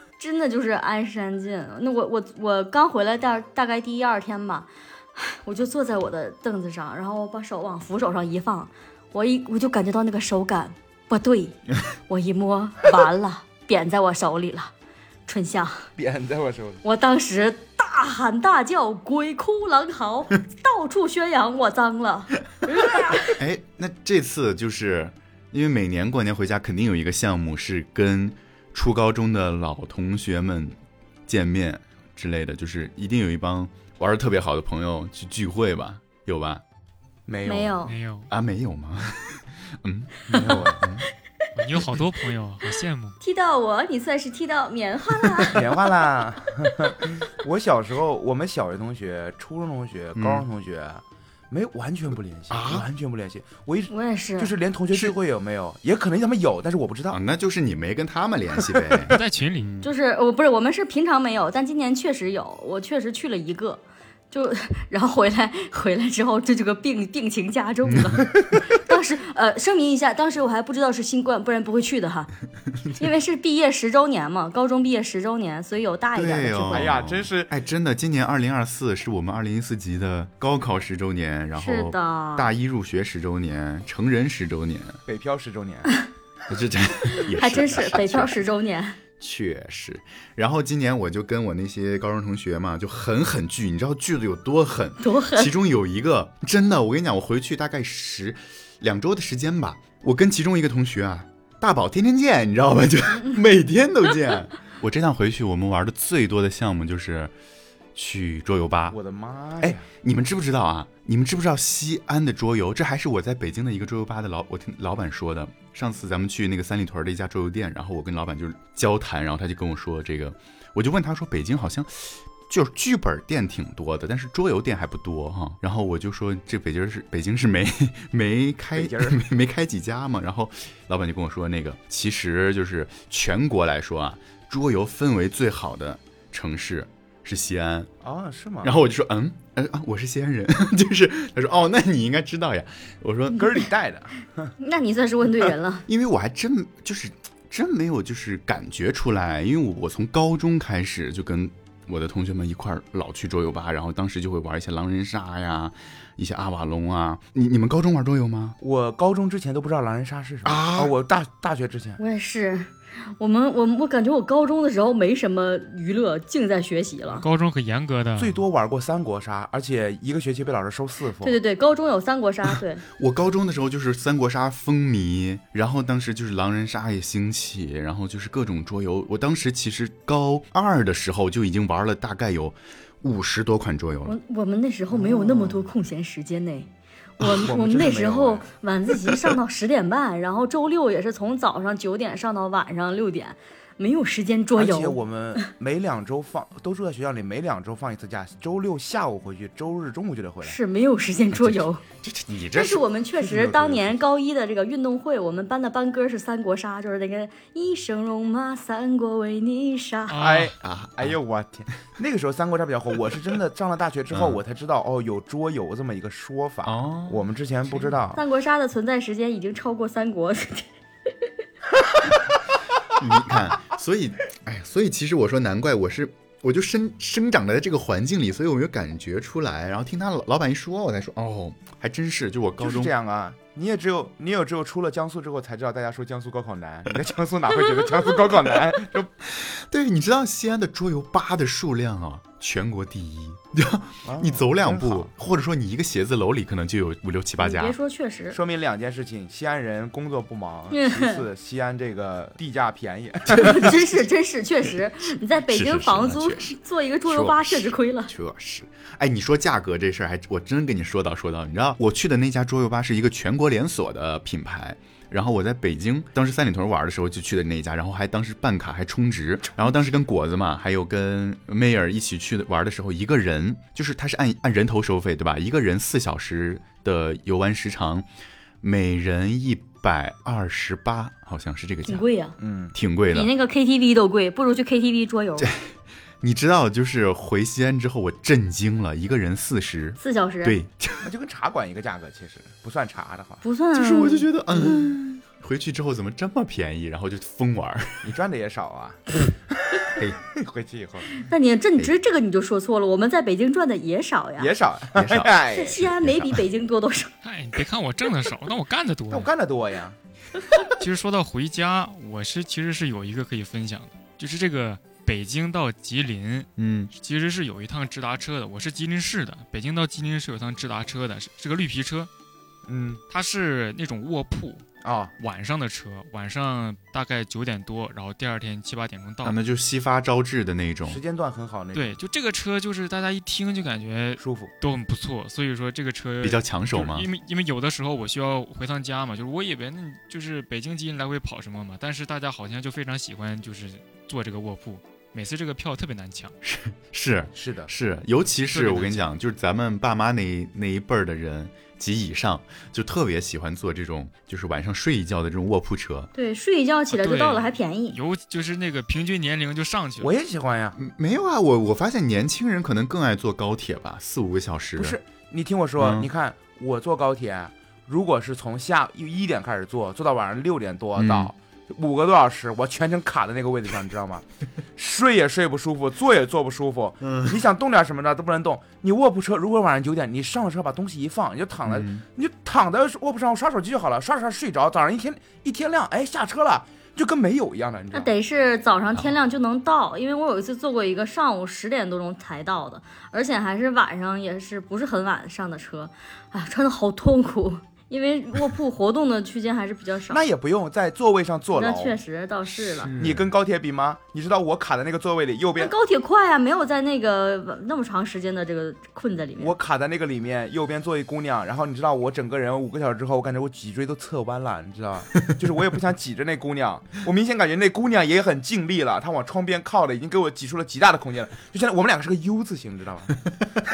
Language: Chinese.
真的就是安山尽。那我我我刚回来大大概第一二天吧， 我就坐在我的凳子上，然后我把手往扶手上一放，我一我就感觉到那个手感不对，我一摸完了，扁在我手里了，春夏。 扁在我手里，我当时大喊大叫，鬼哭狼嚎，到处宣扬我脏了。哎，那这次就是因为每年过年回家肯定有一个项目是跟初高中的老同学们见面之类的，就是一定有一帮玩的特别好的朋友去聚会吧？有吧？没有没有，没有，啊，没有吗？没有啊，你有好多朋友，啊好羡慕。踢到我，你算是踢到棉花了。棉花啦。 我小时候，我们小学同学、初中同学、高中同学，没完全不联系，啊完全不联系。我一直我也是，就是连同学聚会有没有，也可能他们有，但是我不知啊道，。那就是你没跟他们联系 呗。不在群里，你就是我不是我们是平常没有，但今年确实有，我确实去了一个，就然后回来回来之后，这这个病病情加重了。 当时呃，声明一下，当时我还不知道是新冠，不然不会去的哈， 因为是毕业十周年嘛，高中毕业十周年，所以有大一点的对聚哦，会。哎呀真是 哎，真的，今年二零二四是我们二零一四级的高考十周年，然是后的，大一入学十周年，成人十周年， 北漂十周年，这这也还真是啊是北漂十周年。 确实。然后今年我就跟我那些高中同学嘛，就狠狠聚，你知道聚的有多狠？多狠！其中有一个真的，我跟你讲，我回去大概十两周的时间吧，我跟其中一个同学啊，大宝天天见，你知道吧？ 就每天都见。 我这趟回去，我们玩的最多的项目就是去桌游吧。我的妈呀哎！你们知不知道啊？你们知不知道西安的桌游？这还是我在北京的一个桌游吧的老我听老板说的。上次咱们去那个三里屯的一家桌游店，然后我跟老板就交谈，然后他就跟我说这个，我就问他说，北京好像就是剧本店挺多的，但是桌游店还不多哈、然后我就说，这北京是北京是没 没开北京儿没没开几家嘛。然后老板就跟我说，那个其实就是全国来说啊，桌游氛围最好的城市是西安。哦，是吗？然后我就说，嗯，呃啊，我是西安人， 就是他说，哦，那你应该知道呀。我说，根儿里带的，那你算是问对 人了。因为我还真就是真没有就是感觉出来，因为我我从高中开始就跟我的同学们一块儿老去桌游吧，然后当时就会玩一些狼人杀呀，一些阿瓦隆啊。你你们高中玩桌游吗？我高中之前都不知道狼人杀是什么啊我大大学之前我也是，我们我我感觉我高中的时候没什么娱乐，净在学习了。高中可严格的，最多玩过三国杀，而且一个学期被老师收四副对。对对，高中有三国杀，对，我高中的时候就是三国杀风靡，然后当时就是狼人杀也兴起，然后就是各种桌游。我当时其实高二的时候就已经玩了大概有五十多款桌游了。我我们那时候没有那么多空闲时间呢。我我我们们真那的时没有候哎 晚自习上到十点半，然后周六也是从早上九点上到晚上六点，没有时间桌而且游。我们每两周放，都住在学校里，每两周放一次假。周六下午回去，周日中午就得回来。是没有时间桌游，这这你这但是我们确确实没有桌实游当年高一的这个运动会，我们班的班歌是三国杀，就是那个一生戎马，三国为你杀。啊哎啊，哎呦我天，那个时候三国杀比较火。我是 真的上了大学之后，嗯我才知道哦，有桌游这么一个说法。哦我们之前不知道。三国杀的存在时间已经超过三国， 你看，所以，哎，所以其实我说，难怪我是，我就生生长在这个环境里，所以我没有感觉出来。然后听他老老板一说，我才说，哦，还真是，就我高就是中这样啊，你也只有你也只有出了江苏之后才知道大家说江苏高考难，你在江苏哪会觉得江苏高考难？就对，你知道西安的桌游吧的数量啊，全国第一。 你走两啊哦真步好，或者说你一个写字楼里可能就有五六七八你家别。说 确实，说明两件事情：西安人工作 不忙，嗯其次西安这个地价便宜。真是真是确实，你在北是京是是房那租确实做一个桌游吧是确实亏了。确实，哎，你说价格这事儿还我真跟你说到说到，你知道我去的那家桌游吧是一个全国连锁的品牌，然后我在北京当时三里屯玩的时候就去的那一家，然后还当时办卡还充值，然后当时跟果子嘛，还有跟 Mayor 一起去的玩的时候，一个人就是他是按按人头收费对吧？一个人四小时的游玩时长，每人一百二十八，好像是这个价挺，贵啊呀、嗯，挺贵的比。那个 KTV 都贵，不如去 KTV 桌游，你知道，就是回西安之后我震惊了，一个人四十，四小时， 对。那就跟茶馆一个价格，其实不算茶的话，不算。就是我就觉得，嗯，回去之后怎么这么便宜，然后就疯玩儿。你赚的也少啊。 嘿， 回去以后那你这你这这个你就说错了，我们在北京赚的也少呀。也少，也 少嗯哎这西安没比北京多多 少，哎，你别看我挣的少，但我干的多那。我干的多呀。其实说到回家，我是其实是有一个可以分享的，就是这个北京到吉林嗯，其实是有一趟直达车的，我是吉林市的，北京到吉林是有一趟直达车的，是是个绿皮车，嗯，它是那种卧铺哦，晚上的车，晚上大概九点多，然后第二天七八点钟到。啊，那就西发招致的那种时。间段很好，那个对，就这个车，就是大家一听就感觉舒服。都很不错，所以说这个车比较抢手就吗是？因为因为有的时候我需要回趟家嘛，就是我以为那你就是北京吉林来回跑什么嘛，但是大家好像就非常喜欢就是坐这个卧铺，每次这个票特别难抢。是是的，是，尤其特是别我跟难你讲，就是咱们爸妈那那一辈儿的人及以上，就特别喜欢坐这种，就是晚上睡一觉的这种卧铺车。对，睡一觉起来就到了，对还便宜。尤就是那个平均年龄就上去了我，也喜欢呀。嗯没有啊，我我发现年轻人可能更爱坐高铁吧，四五个小时。不是，你听我说，嗯你看我坐高铁，如果是从下午一点开始坐，坐到晚上六点多嗯到。五个多小时，我全程卡在那个位置上，你知 道吗？睡也睡不舒服，坐也坐不舒服。嗯你想动点什么呢都不能动。你卧铺车，如果晚上九点你上车把东西一放，你就躺在，嗯你就躺在卧铺上刷手机就好了，刷着刷着睡着，早上一天一天亮，哎，下车了就跟没有一样的，你知道那吗？得是早上啊天亮就能到，因为我有一次坐过一个上午十点多钟才到的，而且还是晚上，也是不是很晚上的车，哎，穿的好痛苦，因为卧铺活动的区间还是比较少。那也不用在座位上坐牢那。确实倒是了。你跟高铁比吗？你知道我卡在那个座位里，右那边高铁快啊，没有在那个那么长时间的这个困在里面。我卡在那个里面，右边坐一姑娘，然后你知道我整个人五个小时之后，我感觉我脊椎都侧弯了，你知道吧， 就是我也不想挤着那姑娘，我明显感觉那姑娘也很尽力了，她往窗边靠了，已经给我挤出了极大的空间了，就现在我们两个是个 U 字形，你知道吧？